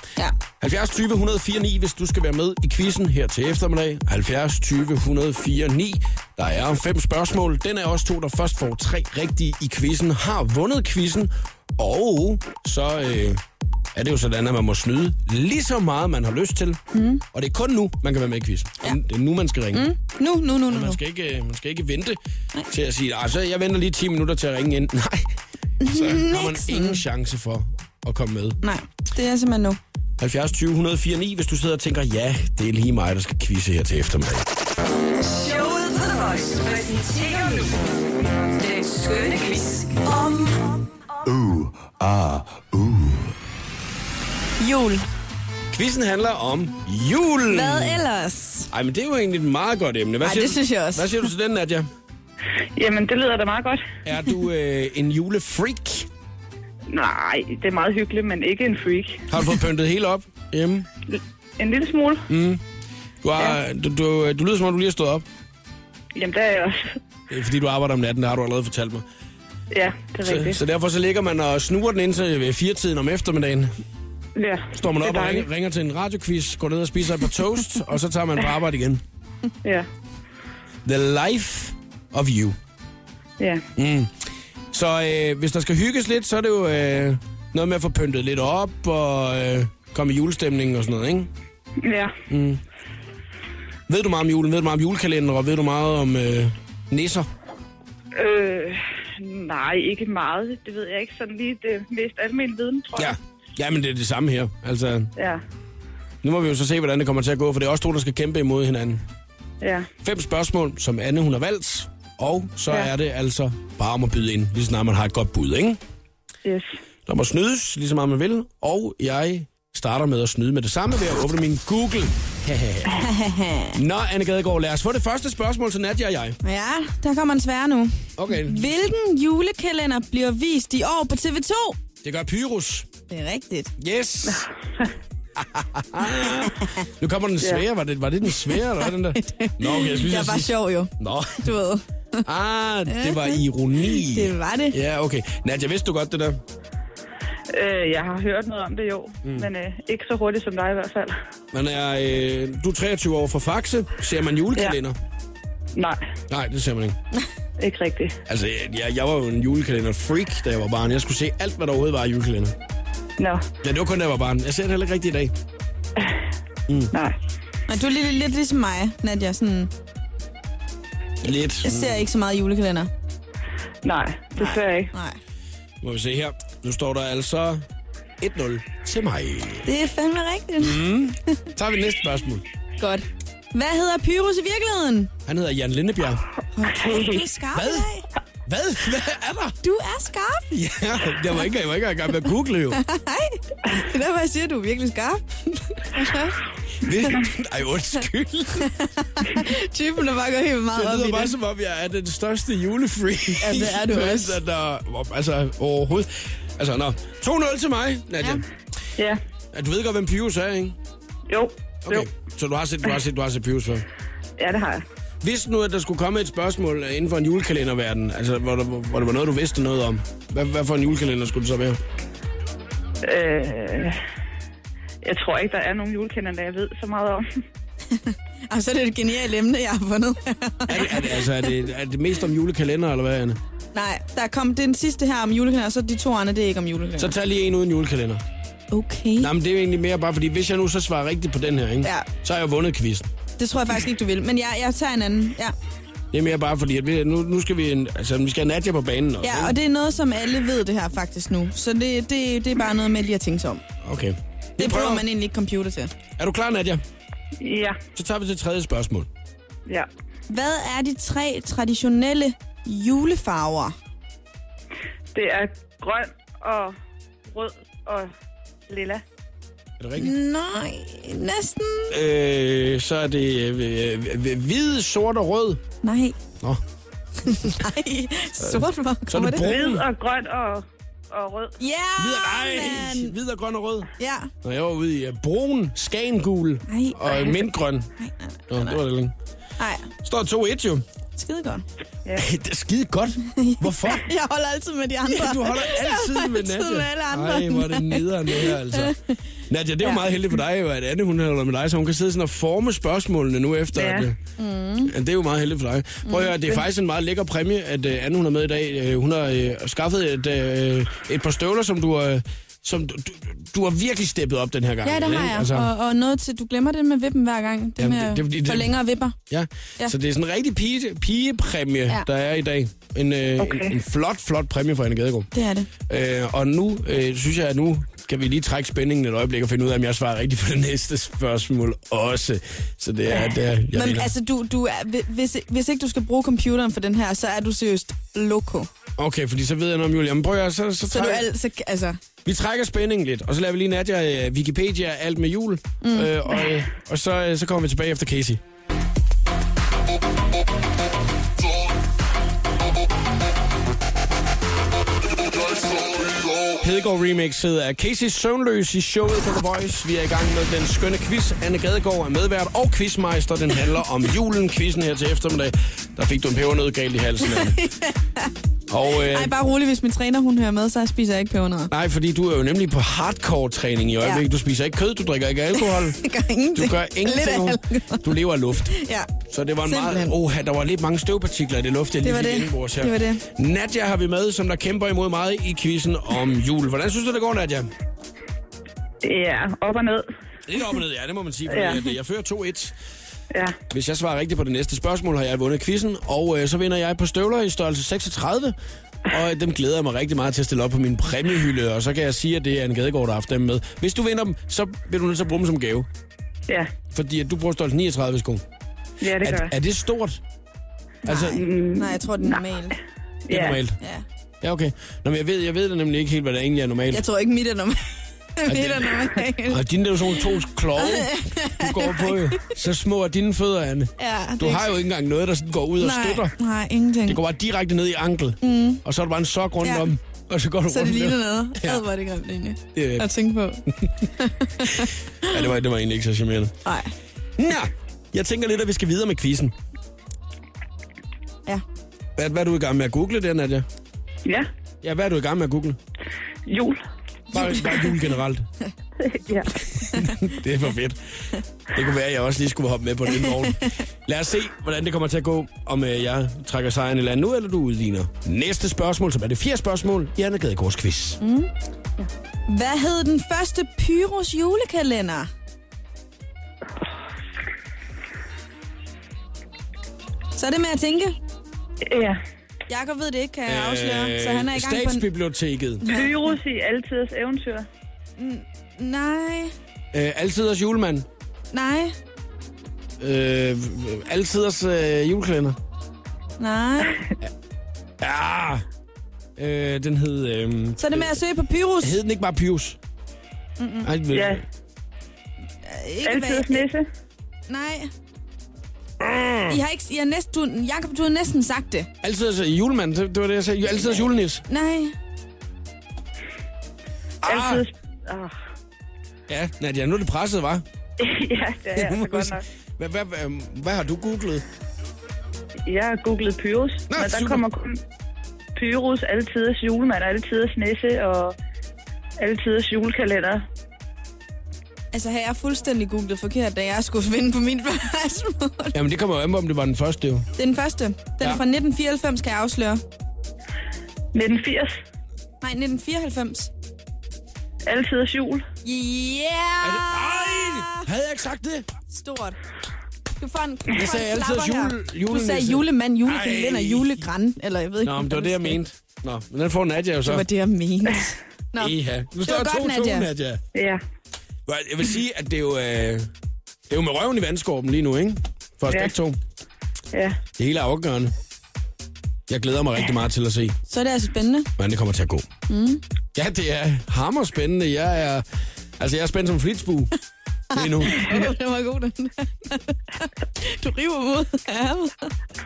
Ja. 70 20 104 9, hvis du skal være med i quizzen her til eftermiddag. 70 20 104 9. Der er fem spørgsmål. Den er også to, der først får tre rigtige i quizzen, har vundet quizzen, og så øh, er det jo sådan, at man må snyde lige så meget, man har lyst til. Mm. Og det er kun nu, man kan være med i quizzen. Ja. Det er nu, man skal ringe. Mm. Nu, nu, nu, nu. nu. Man, skal ikke, øh, man skal ikke vente til at sige, altså jeg venter lige 10 minutter til at ringe ind. Nej, så har man Nixon. ingen chance for at komme med. Nej, det er simpelthen nu. 70 20 104 9, hvis du sidder og tænker, ja, det er lige mig, der skal quizze her til eftermiddag. Showet på The Voice præsenterer nu den skønne quiz om Jul. Quizzen handler om jul. Hvad ellers? Ej, men det er jo egentlig et meget godt emne. Hvad Ej, siger det du- synes jeg også. Hvad siger du til den, Nadja? Jamen, det lyder da meget godt. Er du øh, en julefreak? Nej, det er meget hyggeligt, men ikke en freak. Har du fået pyntet helt op hjemme? En lille smule. Mm. Du, har, ja. du, du, du lyder som om, du lige har stået op. Jamen, der er jeg også. Det er fordi, du arbejder om natten, det har du allerede fortalt mig. Ja, det er Så, rigtigt. så derfor så ligger man og snuger den indtil ved firetiden om eftermiddagen. Ja, Står man det er op og dejligt. ringer, ringer til en radioquiz, går ned og spiser et par toast, og så tager man på arbejde igen. Ja, The life of you. ja. Så øh, hvis der skal hygges lidt, så er det jo øh, noget med at få pyntet lidt op og øh, komme i julestemningen og sådan noget, ikke? Ja, Ved du meget om julen? Ved du meget om julekalender? Og ved du meget om øh, nisser? øh, nej, ikke meget. Det ved jeg ikke. Sådan lige det mest almindelige viden, tror Ja. jeg. Ja, men det er det samme her. Altså, Ja, nu må vi jo så se, hvordan det kommer til at gå, for det er også to, der skal kæmpe imod hinanden. ja. Fem spørgsmål, som Anne hun har valgt, og så ja. Ja. er det altså bare om at byde ind, lige så snart man har et godt bud, ikke? Yes. Der må snydes, lige så meget man vil, og jeg starter med at snyde med det samme ved at åbne min Google. Nå, Anne Gadegaard, lad os få det første spørgsmål til Nadia og jeg. Ja, der kommer en svær nu. Okay. Hvilken julekalender bliver vist i år på TV2? Det gør Pyrus. Det er rigtigt. Yes! nu kommer den svære. Var det, var det den svære, eller hvad den der? Nå, okay, jeg synes, Det jeg var bare siger- sjov jo, Nå, du ved. ah, det var ironi. Det var det. Ja, okay. Nadia, vidste du godt det der? Øh, jeg har hørt noget om det jo, mm. men øh, ikke så hurtigt som dig i hvert fald. Man er, øh, du er 23 år fra Faxe. Ser man julekalender? Ja. Nej, Nej, det ser man ikke. ikke rigtigt. Altså, jeg- jeg, jeg var jo en julekalender-freak, da jeg var barn. Jeg skulle se alt, hvad der overhovedet var i julekalender. Nå, Ja, det var kun, da jeg var barn. Jeg ser det heller ikke rigtigt i dag. nej. Men du er lidt, lidt ligesom mig, Nadia. Sådan, Lidt. jeg ser ikke så meget julekalender. Nej, desværre ikke. Nej. Må vi se her. Nu står der altså 1-0 til mig. Det er fandme rigtigt. Mm. Tager vi næste spørgsmål. Godt. Hvad hedder Pyrus i virkeligheden? Han hedder Jan Lindebjerg. Du er skarp Hvad? i dag. Hvad? Hvad er der? Du er skarp. Ja, jeg var ikke, jeg var ikke engang med at google jo. Det er derfor, jeg siger, at du er virkelig skarp. Hvilken- Ej, undskyld. Typen, der bare går helt meget Det op i lyder bare det. som om, jeg er den største julefreak. Ja, det er du også. Altså, der, altså overhovedet. Altså, nå. 2-0 til mig, Nadia. Ja. Ja, Ja. Du ved godt, hvem Pyrus er, ikke? jo. Okay. Jo, Så du har set, du har set, du har set Pyrus før. ja, det har jeg. Hvis nu, at der skulle komme et spørgsmål øh, inden for en julekalenderverden, altså hvor, der, hvor det var noget, du vidste noget om, hvad, hvad for en julekalender skulle det så være? Øh, jeg tror ikke, der er nogen julekalender, jeg ved så meget om. Og så er det et genialt emne, jeg har fundet. Er det, er det, altså, er det, er det mest om julekalender, eller hvad, Anne? Nej, der kom den sidste her om julekalender, og så de to andre, det er ikke om Så julekalender. tag lige en uden julekalender. Okay. Nej, men det er jo egentlig mere bare, fordi hvis jeg nu så svarer rigtigt på den her, ikke? Ja. så har jeg vundet quizzen. Det tror jeg faktisk ikke, du vil. Men jeg, jeg tager en anden. Ja. Det er mere bare fordi, at vi, nu, nu skal vi, en, altså, vi skal have Nadia på banen også. ja, og det er noget, som alle ved det her faktisk nu. Så det, det, det er bare noget med lige at tænke sig om. ikke? Okay. Det prøver man egentlig ikke computer til. Er du klar, Nadia? Ja, Så tager vi til tredje spørgsmål. ja. Hvad er de tre traditionelle julefarver? Det er grøn og rød og lilla. Er det rigtigt? Nej, næsten. Øh, så er det øh, øh, hvid, sort og rød. Nej. Nå. Nej, sort var Så er det brun. Hvid og grøn og, og rød. Ja, Hvid og, nej, mand. hvid og grøn og rød. Ja. Når jeg var ude i uh, brun, skangul Nej. og øh, mintgrøn. Nej, nej, Nå, det var det længe. nej. Står 2-1 jo. Skide godt. det er skide godt. Hvorfor? Jeg holder altid med de andre. Ja, du holder altid med altid med alle Nadia. andre. Nej, hvor er det nederen det her, altså. Nadia, det er jo Ja. meget heldigt for dig, jo, at Anne hun holder med dig, så hun kan sidde sådan og forme spørgsmålene nu efter. Ja. At, mm. at det er jo meget heldigt for dig. Prøv Mm. at høre, det er faktisk en meget lækker øh, præmie, at uh, Anne hun er med i dag. Uh, hun har uh, skaffet et, uh, et par støvler, som du... Uh, som du, du, du har virkelig steppet op den her gang. Ja, det ikke? Altså, har jeg. Og, og noget til, du glemmer det med vippen hver gang. Det Jamen, med det- det er fordi, det, det- for længere vipper. Ja. ja, Ja. så det er sådan en rigtig pige, pigepræmie, ja. Ja. der er i dag. En, øh, okay. en, en flot, flot præmie for Anne Gadegaard. Det er det. Øh, og nu øh, synes jeg, at nu kan vi lige trække spændingen et øjeblik og finde ud af, om jeg svarer rigtigt på det næste spørgsmål også. Så det er, det er jeg Men vinder. altså, du, du er, hvi- hvis, hvis ikke du skal bruge computeren for den her, så er du seriøst loco. Okay, fordi så ved jeg noget om Julia. Men prøv at, høre, så, så, Så træk, du al, så, altså, vi trækker spændingen lidt, og så lader vi lige Nadia øh, Wikipedia alt med jul. Mm. Øh, og øh, og så, øh, så kommer vi tilbage efter Casey. Hedegaard Remix hedder af Casey Søvnløs i showet på The Voice. Vi er i gang med den skønne quiz. Anne Gadegaard er medvært og quizmeister. Den handler om julen. Quizzen her til eftermiddag. Der fik du en pebernød galt i halsen. Anne. og, øh, ej, bare rolig, hvis min træner hun hører med, så spiser jeg ikke pebernødder. Nej, fordi du er jo nemlig på hardcore-træning i øjeblikket. Ja. Ja. Du spiser ikke kød, du drikker ikke alkohol. Jeg gør ingenting. Du gør Lidt af ingenting. alkohol. Du lever af luft. Ja. Så det var en meget... Simpelthen. Oha, der var lidt mange støvpartikler i det luft, jeg lige var fik det. indenbords her. Det var det. Nadia har vi med, som der kæmper imod meget i quizzen om jul. Hvordan synes du, det går, Nadia? Ja, op og ned. Lidt op og ned, ja, det må man sige. Ja. Ja. Jeg fører 2-1. Ja. Hvis jeg svarer rigtigt på det næste spørgsmål, har jeg vundet quizzen, og øh, så vinder jeg på støvler i størrelse 36. Og dem glæder jeg mig rigtig meget til at stille op på min præmiehylde, og så kan jeg sige, at det er en gadegaard, der har haft dem med. Hvis du vinder dem, så vil du nødt til at bruge dem som gave, Ja, fordi at du bruger størrelse 39 sko. ja det gør Er, jeg. er det stort? Altså, det Nej, jeg tror, det er normalt. er Ja. normalt. Ja. Ja, okay. Nå, men jeg ved, jeg ved det nemlig ikke helt, hvad der egentlig er normalt. Jeg tror ikke, mit er normalt. mit er normalt. Og dine der er jo sådan nogle to kloge, du går på jo. Så små er dine fødder, Anne. Ja, det Du er har jo ikke engang noget, der sådan går ud og nej, støtter. Nej, ingenting. Det går bare direkte ned i ankel, mm. og så er der bare en sok rundt ja. Ja. om, og så går du så rundt det ligner med- noget. Ja. Ja. Ad, hvor er det grimt egentlig Det er- at tænke på. Ja, det var, det var egentlig ikke så charmerende. Nej. Nå, jeg tænker lidt, at vi skal videre med quizzen. Ja. Hvad, hvad er du i gang med at google der, Nadia? Ja, Ja, hvad er du i gang med at google? jul. Bare, bare jul generelt. Ja. Det er for fedt. Det kunne være, at jeg også lige skulle hoppe med på den morgen. Lad os se, hvordan det kommer til at gå, om øh, jeg trækker sejren i land nu, eller du udligner. Næste spørgsmål, som er det fjerde spørgsmål i Anna Gadegaards quiz. Mm. Hvad hed den første Pyros julekalender? Så er det med at tænke. ja. Jakob ved det ikke, kan jeg afsløre. Øh, så han er i gang på en... Statsbiblioteket. Virus i altidens eventyr. Nej, Øh, altiders julemand. nej, Øh, altiders øh, juleklænder. nej. Ja. Øh, den hed... Øh, Så er det med at søge på Pyrus. hed den ikke bare Pius? Mm-mm. Ej, ved, Ja. ja. Ikke Altidens hvad- nisse. Nej. I har ikke... I har næsten... Du, Jakob, du har næsten sagt det. Altiders øh, julemand, det, det var det, jeg sagde. Altiders julenis. Nej. Ah, Altidens... Oh. ja, Nadia, nu er det presset, var. ja, det er altså godt nok. Hvad, hvad, øhm, hvad, hvad har du googlet? Jeg har googlet Pyrus, Nå, Nå, men der super. kommer kun Pyrus, altiders julemand, altiders nisse og altiders julekalender. Altså, har jeg fuldstændig googlet forkert, da jeg skulle finde på min spørgsmål. Jamen, det kommer jo an på, om det var den første, jo. Det er den første. Den Ja. ja. er fra 1994, kan jeg afsløre. 1980, Nej, 1994. altiders jul. Er det, Yeah! ej, havde jeg ikke sagt det? Stort. Du får en, du Jeg sagde altid jule, Du julenisse. sagbe her. Du sagde julemand, julekalender, Ej. julegræn, eller jeg ved ikke. Nå, men det var hvordan det, jeg skal- mente. Nå, men den får Nadia jo så. Det var det, jeg mente. Nå. Eha. Nu står var godt, 2-2, Nadia. Nadia. Nadia. Ja, Jeg vil sige, at det er jo, øh, det er jo med røven i vandskorben lige nu, ikke? For os Ja. begge to. ja. Det hele er afgørende. Jeg glæder mig rigtig meget til at se, Så er det altså spændende. hvordan det kommer til at gå. Mm. Ja, det er hammerspændende. Jeg er, altså, jeg er spændt som flitsbue lige nu. Oh, det var god, den der. Du river mod ærmet.